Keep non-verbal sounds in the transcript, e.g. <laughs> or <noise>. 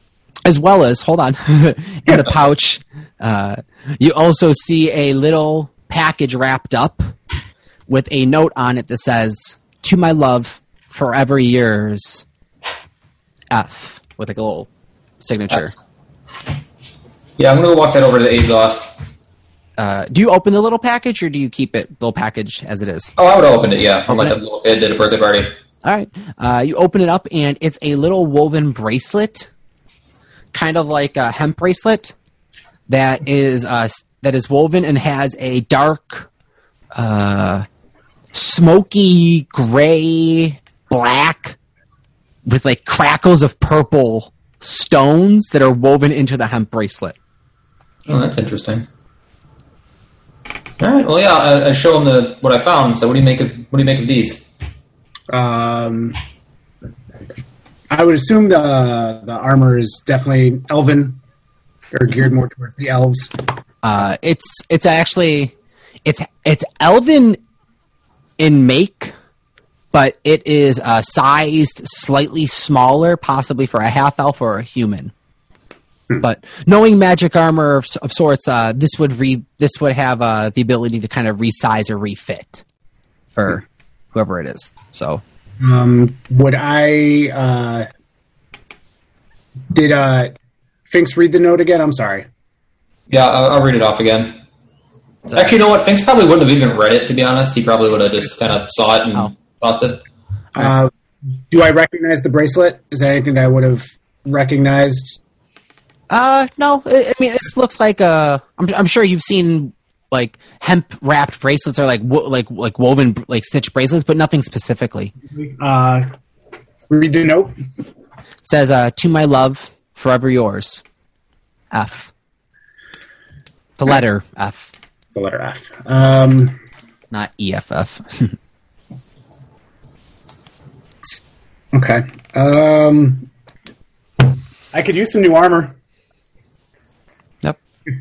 As well as hold on, <laughs> in the pouch, uh, you also see a little package wrapped up with a note on it that says "To my love, forever yours." F with a little signature. Yeah, I'm gonna walk that over to Azoth. Uh, do you open the little package or do you keep it little package as it is? Oh, I would opened it. Yeah, I'm Open like it? a little kid at a birthday party. All right. Uh, you open it up, and it's a little woven bracelet, kind of like a hemp bracelet that is uh, that is woven and has a dark, uh, smoky gray black with like crackles of purple stones that are woven into the hemp bracelet. Oh, that's interesting. All right. Well, yeah, I, I show him the what I found. So, what do you make of what do you make of these? Um, I would assume the the armor is definitely elven or geared more towards the elves. Uh, it's it's actually it's it's elven in make, but it is uh, sized slightly smaller, possibly for a half elf or a human. But knowing magic armor of, of sorts, uh, this would re this would have uh, the ability to kind of resize or refit for whoever it is. So Um, would I? Uh, did uh, Finks read the note again? I'm sorry. Yeah, I'll, I'll read it off again. Actually, you know what? Finks probably wouldn't have even read it. To be honest, he probably would have just kind of saw it and Oh. lost it. Uh, do I recognize the bracelet? Is that anything that I would have recognized? Uh, no. I, I mean, this looks like uh, I'm, I'm sure you've seen like hemp wrapped bracelets or like wo- like like woven like stitch bracelets, but nothing specifically. Uh, read the note. It says, uh, "To my love, forever yours." F. The letter F, The letter F. Um, not E EFF. <laughs> okay. Um, I could use some new armor.